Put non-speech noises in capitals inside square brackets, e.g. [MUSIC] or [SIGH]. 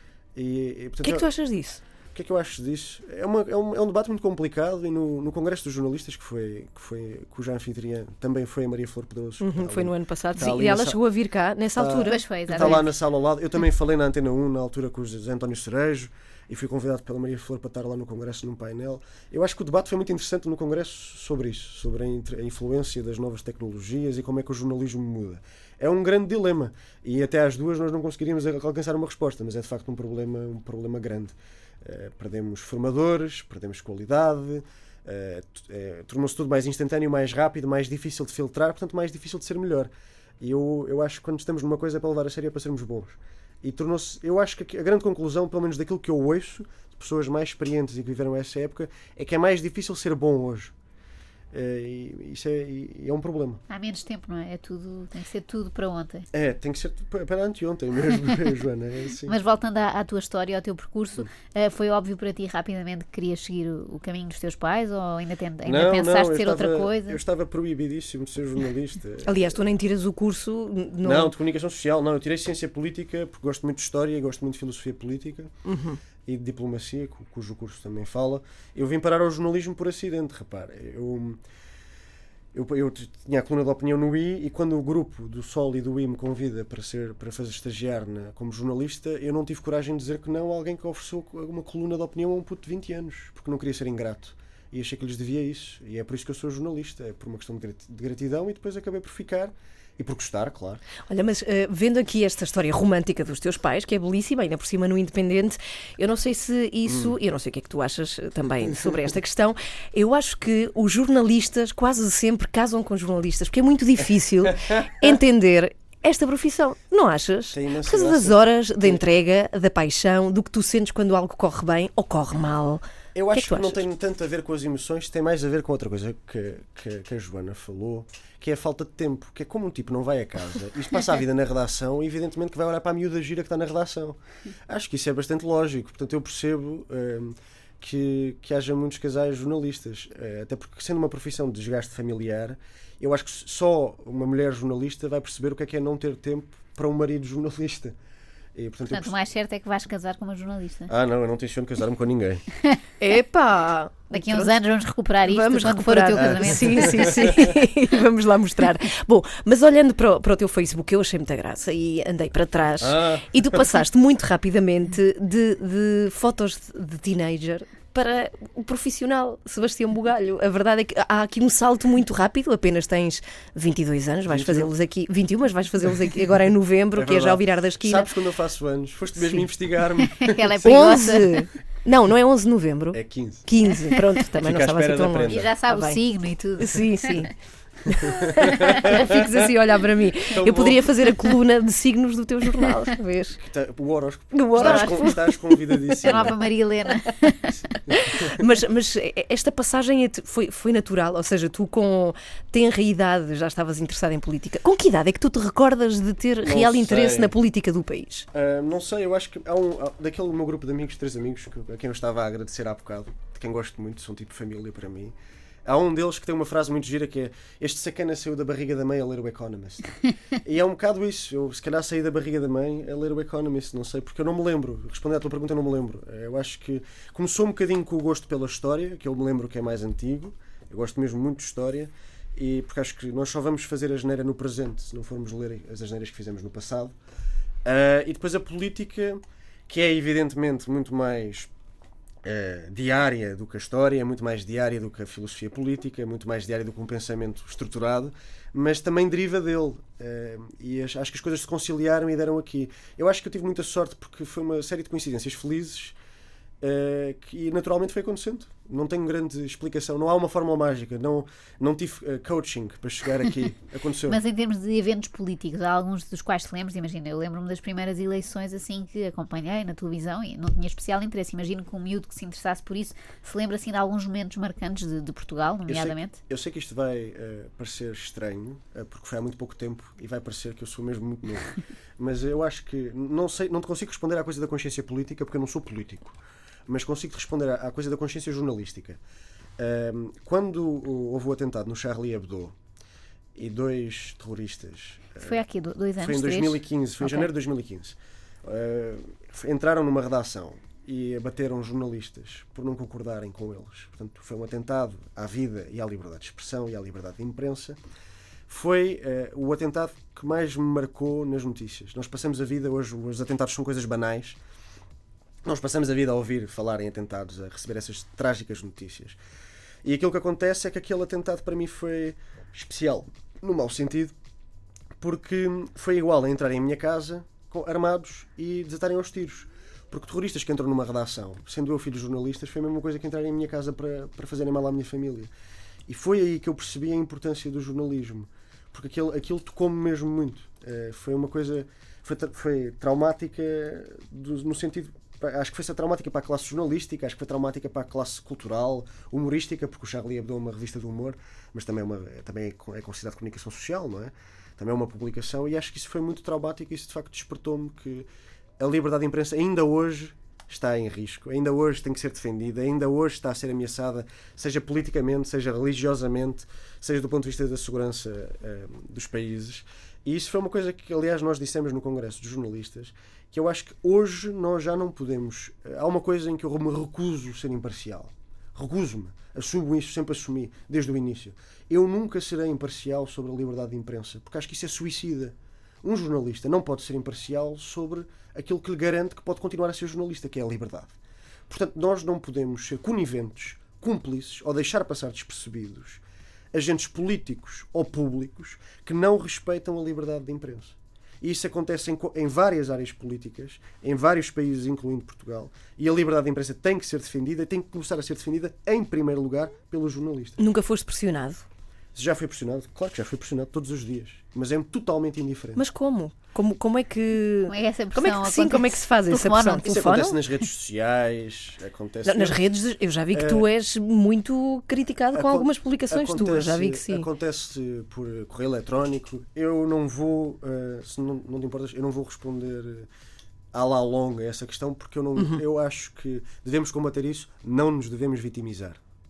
E, e, portanto, O que é que tu achas disso? o que é que eu acho disso? É, uma- é um, é um debate muito complicado e no, no Congresso dos Jornalistas, que foi, que foi cuja anfitriã também foi a Maria Flor Pedroso. Uhum, foi ali- no ano passado. Sim, e ela chegou a vir cá nessa Está- altura. Pois foi, Está lá na sala ao lado. Eu também falei na Antena 1 na altura com o José António Cerejo e fui convidado pela Maria Flor para estar lá no Congresso num painel. Eu acho que o debate foi muito interessante no Congresso sobre isso, sobre a, influência das novas tecnologias e como é que o jornalismo muda. É um grande dilema e até às duas nós não conseguiríamos al- alcançar uma resposta, mas é de facto um problema, um problema grande. Eh, perdemos formadores, perdemos qualidade, eh, eh, tornou-se tudo mais instantâneo, mais rápido, mais difícil de filtrar, portanto mais difícil de ser melhor. E eu, eu acho que quando estamos numa coisa é para levar a sério é para sermos bons. E tornou-se, eu acho que a grande conclusão, pelo menos daquilo que eu ouço, de pessoas mais experientes e que viveram essa época, é que é mais difícil ser bom hoje. Eh, e isso é, é um problema. Há menos tempo, não é? é tudo, tem que ser tudo para ontem. É, tem que ser pa- para anteontem mesmo, [LAUGHS] Joana. É assim. Mas voltando à, à tua história, ao teu percurso, eh, foi óbvio para ti rapidamente que querias seguir o, o caminho dos teus pais ou ainda, ten- ainda não, pensaste não, ser outra estava- coisa? Eu estava proibidíssimo de ser jornalista. [LAUGHS] Aliás, tu nem tiras o curso. No... Não, de comunicação social, não. Eu tirei ciência política porque gosto muito de história e gosto muito de filosofia política Uhum. E de diplomacia, cu- cujo curso também fala. Eu vim parar ao jornalismo por acidente, repara. Eu, eu, eu tinha a coluna de opinião no I e quando o grupo do Sol e do I me convida para, ser, para fazer estagiar na, como jornalista, eu não tive coragem de dizer que não a alguém que ofereceu uma coluna de opinião a um puto de 20 anos, porque não queria ser ingrato. E achei que lhes devia isso. E é por isso que eu sou jornalista. É por uma questão de gratidão e depois acabei por ficar. E por gostar, claro. Olha, mas eh, vendo aqui esta história romântica dos teus pais, que é belíssima, ainda por cima no Independente, eu não sei se isso, Hum. eu não sei o que é que tu achas eh, também [LAUGHS] sobre esta questão, eu acho que os jornalistas quase sempre casam com jornalistas, porque é muito difícil [LAUGHS] entender esta profissão, não achas? Tem Por causa das horas da entrega, da paixão, do que tu sentes quando algo corre bem ou corre mal. Eu que é acho que que, tu não tem tanto a ver com as emoções, tem mais a ver com outra coisa que, que, que a Joana falou, que é a falta de tempo. Que é como um tipo não vai a casa, isto passa a vida na redação, e evidentemente que vai olhar para a miúda gira que está na redação. Acho que isso é bastante lógico, portanto eu percebo hum, que, que haja muitos casais jornalistas, Eh, até porque sendo uma profissão de desgaste familiar, eu acho que só uma mulher jornalista vai perceber o que é que é não ter tempo para um marido jornalista. E, portanto, Portanto, o mais certo é que vais casar com uma jornalista. Ah, não, eu não tenciono casar-me com ninguém. [LAUGHS] Epá! Daqui a uns anos vamos recuperar isto Vamos quando recuperar. for o teu casamento. Sim, sim, sim. [LAUGHS] [LAUGHS] Vamos lá mostrar. Bom, mas olhando para o, para o teu Facebook, eu achei muita graça e andei para trás. Ah. E tu passaste muito rapidamente de, de fotos de, de teenager para o profissional Sebastião Bugalho. A verdade é que há aqui um salto muito rápido. Apenas tens 22 anos, vais 21. fazê-los aqui. 21, mas vais fazê-los aqui agora em novembro, É que é já ao virar da esquina. Sabes quando eu faço anos? Foste mesmo investigar-me. [LAUGHS] Ela é perigosa. 11! Não, não é 11 de novembro. É 15. 15, pronto, também Fica não estava assim espera tão longe. E já sabe Tá o signo e tudo. Sim, sim. [LAUGHS] [LAUGHS] Fiques assim a olhar para mim. Tão Eu bom. poderia fazer a coluna de signos do teu jornal, [LAUGHS] vês? Tá- O horóscopo. Estás, horóscopo. con- estás A nova Maria Helena. [LAUGHS] Mas, mas esta passagem é- foi, foi natural, ou seja, tu com tenra idade já estavas interessado em política. Com que idade é que tu te recordas de ter Não real interesse sei. na política do país? Ah, não sei, eu acho que há um. há- daquele meu grupo de amigos, três amigos, que- a quem eu estava a agradecer há bocado, de quem gosto muito, são tipo família para mim. Há um deles que tem uma frase muito gira que é Este sacana saiu da barriga da mãe a ler o Economist. [LAUGHS] e é um bocado isso. Eu se calhar saí da barriga da mãe a ler o Economist, não sei, porque eu não me lembro. Respondendo à tua pergunta, eu não me lembro. Eu acho que começou um bocadinho com o gosto pela história, que eu me lembro que é mais antigo. Eu gosto mesmo muito de história. E porque acho que nós só vamos fazer a geneira no presente se não formos ler as asneiras que fizemos no passado. Ah, e depois a política, que é evidentemente muito mais eh, diária do que a história, é muito mais diária do que a filosofia política, é muito mais diária do que um pensamento estruturado, mas também deriva dele. Eh, e acho acho que as coisas se conciliaram e deram aqui. Eu acho que eu tive muita sorte porque foi uma série de coincidências felizes eh, que naturalmente foi acontecendo. Não tenho grande explicação, não há uma fórmula mágica, não, não tive eh, coaching para chegar aqui. [LAUGHS] Aconteceu. Mas em termos de eventos políticos, há alguns dos quais te lembras, imagina, eu lembro-me das primeiras eleições assim que acompanhei na televisão e não tinha especial interesse. Imagino que um miúdo que se interessasse por isso se lembra assim de alguns momentos marcantes de, de Portugal, Eu sei, nomeadamente. eu sei que isto vai eh, parecer estranho, eh, porque foi há muito pouco tempo e vai parecer que eu sou mesmo muito novo. [LAUGHS] Mas eu acho que não sei, não te consigo responder à coisa da consciência política porque eu não sou político, mas consigo responder à, coisa da consciência jornalística. Ahm, quando houve o atentado no Charlie Hebdo e dois terroristas Foi aqui do- dois anos, foi em três? 2015, foi em Ok. janeiro de 2015. Uh, f- entraram numa redação e abateram jornalistas por não concordarem com eles. Portanto, foi um atentado à vida e à liberdade de expressão e à liberdade de imprensa. Foi uh, o atentado que mais me marcou nas notícias. Nós passamos a vida, hoje os atentados são coisas banais, nós passamos a vida a ouvir falar em atentados, a receber essas trágicas notícias. E aquilo que acontece é que aquele atentado para mim foi especial, no mau sentido, porque foi igual a entrarem em minha casa armados e desatarem aos tiros. Porque terroristas que entram numa redação, sendo eu filho de jornalistas, foi a mesma coisa que entrarem em minha casa para, para fazerem mal à minha família. E foi aí que eu percebi a importância do jornalismo. Porque aquilo, aquilo tocou-me mesmo muito. Eh, foi uma coisa. Foi, foi traumática do- no sentido acho que foi traumática para a classe jornalística, acho que foi traumática para a classe cultural, humorística, porque o Charlie Hebdo é uma revista de humor, mas também é, uma, também é considerado comunicação social, não é? Também é uma publicação, e acho que isso foi muito traumático e isso de facto despertou-me que a liberdade de imprensa ainda hoje está em risco, ainda hoje tem que ser defendida, ainda hoje está a ser ameaçada, seja politicamente, seja religiosamente, seja do ponto de vista da segurança uh, dos países. E isso foi uma coisa que, aliás, nós dissemos no Congresso dos Jornalistas, que eu acho que hoje nós já não podemos. Há uma coisa em que eu me recuso ser imparcial. Recuso-me. Assumo isso, sempre assumi, desde o início. Eu nunca serei imparcial sobre a liberdade de imprensa, porque acho que isso é suicida. Um jornalista não pode ser imparcial sobre aquilo que lhe garante que pode continuar a ser jornalista, que é a liberdade. Portanto, nós não podemos ser coniventes, cúmplices ou deixar passar despercebidos agentes políticos ou públicos que não respeitam a liberdade de imprensa. E isso acontece em, em, várias áreas políticas, em vários países, incluindo Portugal. E a liberdade de imprensa tem que ser defendida e tem que começar a ser defendida, em primeiro lugar, pelos jornalistas. Nunca foste pressionado? Já fui pressionado? Claro que já fui pressionado todos os dias. Mas é totalmente indiferente. Mas como? Como, como é que. Como é que essa como é que, sim, como é que se faz essa pressão? Isso acontece nas redes sociais. Acontece nas redes, eu já vi que tu és muito criticado com algumas publicações acontece, tuas. Já vi que sim. Acontece por correio eletrónico. Eu não vou, uh, se não, não te importas, eu não vou responder. Uh, à la longa essa questão porque eu não uhum. eu acho que devemos combater isso não nos devemos vitimizar